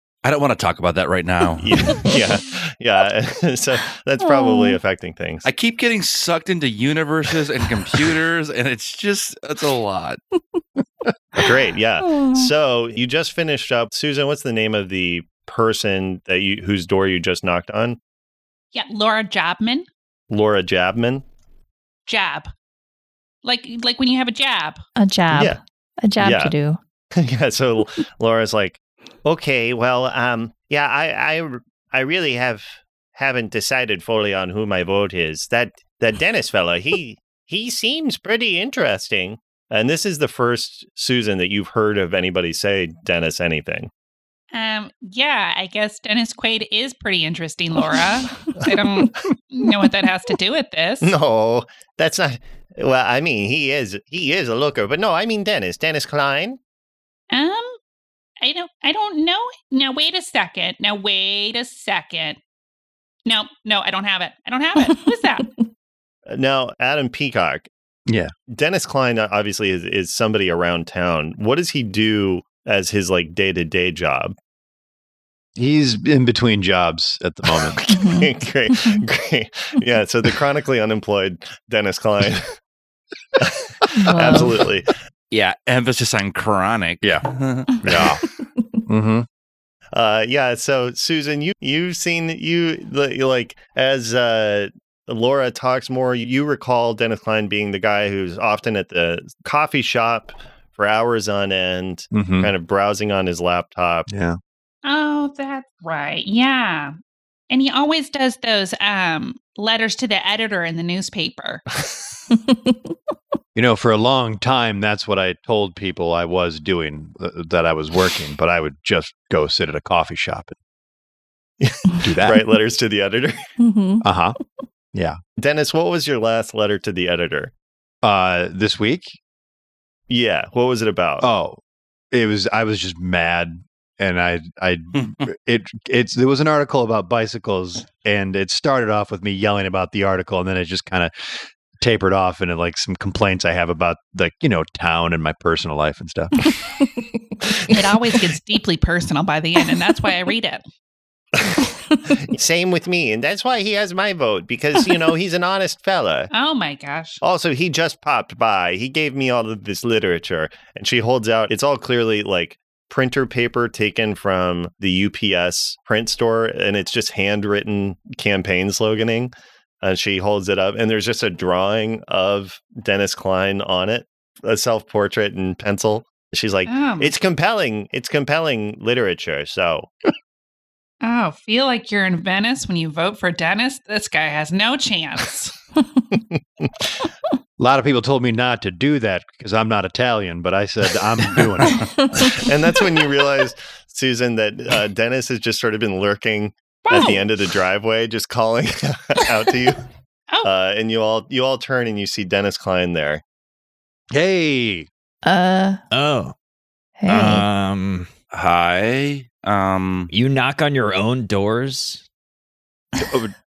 I don't want to talk about that right now. Yeah. yeah. yeah. so that's probably Aw. affecting things. I keep getting sucked into universes and computers, and it's just, it's a lot. Great. Yeah. Oh. So you just finished up. Susan, what's the name of the person that you whose door you just knocked on? Yeah, Laura Jobman. Laura Jabman. Jab. Like like when you have a jab. a jab. Yeah. A jab Yeah. to do. yeah. So Laura's like, okay, well, um, yeah, I, I, I really have haven't decided fully on who my vote is. That that Dennis fella, he he seems pretty interesting. And this is the first Susan that you've heard of anybody say Dennis anything. Um, yeah, I guess Dennis Quaid is pretty interesting, Laura. I don't know what that has to do with this. No, that's not. Well, I mean, he is he is a looker, but no, I mean Dennis, Dennis Klein. Um, I don't I don't know. Now wait a second. Now wait a second. No, no, I don't have it. I don't have it. Who's that? Uh, Now, Adam Peacock. Yeah. Dennis Klein uh, obviously is, is somebody around town. What does he do as his like day to day job? He's in between jobs at the moment. Mhm. great, great. Yeah. So the chronically unemployed Dennis Klein. Whoa. Absolutely. Yeah. Emphasis on chronic. Yeah. yeah. hmm Uh, yeah. So Susan, you you've seen you li- like as uh, Laura talks more. You recall Dennis Klein being the guy who's often at the coffee shop for hours on end, hmm kind of browsing on his laptop. Yeah. Oh, that's right. Yeah. And he always does those um, letters to the editor in the newspaper. You know, for a long time, that's what I told people I was doing, th- that I was working, but I would just go sit at a coffee shop and do that. Write letters to the editor. Mhm. Uh huh. Dennis, what was your last letter to the editor? Uh, this week, Yeah. What was it about? oh, it was, I was just mad. And I, I, Hmm. it, it's, there was an article about bicycles and it started off with me yelling about the article and then it just kind of tapered off into like some complaints I have about like, you know, town and my personal life and stuff. It always gets deeply personal by the end, and that's why I read it. Same with me. And that's why he has my vote because, you know, he's an honest fella. Oh my gosh. Also, he just popped by. He gave me all of this literature. And she holds out, it's all clearly like printer paper taken from the UPS print store. And it's just handwritten campaign sloganing. And she holds it up. And there's just a drawing of Dennis Klein on it, a self portrait in pencil. She's like, Oh, it's compelling. It's compelling literature. So oh, feel like you're in Venice when you vote for Dennis. This guy has no chance. A lot of people told me not to do that because I'm not Italian, but I said I'm doing it. and that's when you realize, Susan, that uh, Dennis has just sort of been lurking at the Wow. end of the driveway, just calling out to you. Oh. Uh, and you all you all turn and you see Dennis Klein there. Hey, Uh, Oh, hey. um, Hi. Um. you knock on your own doors.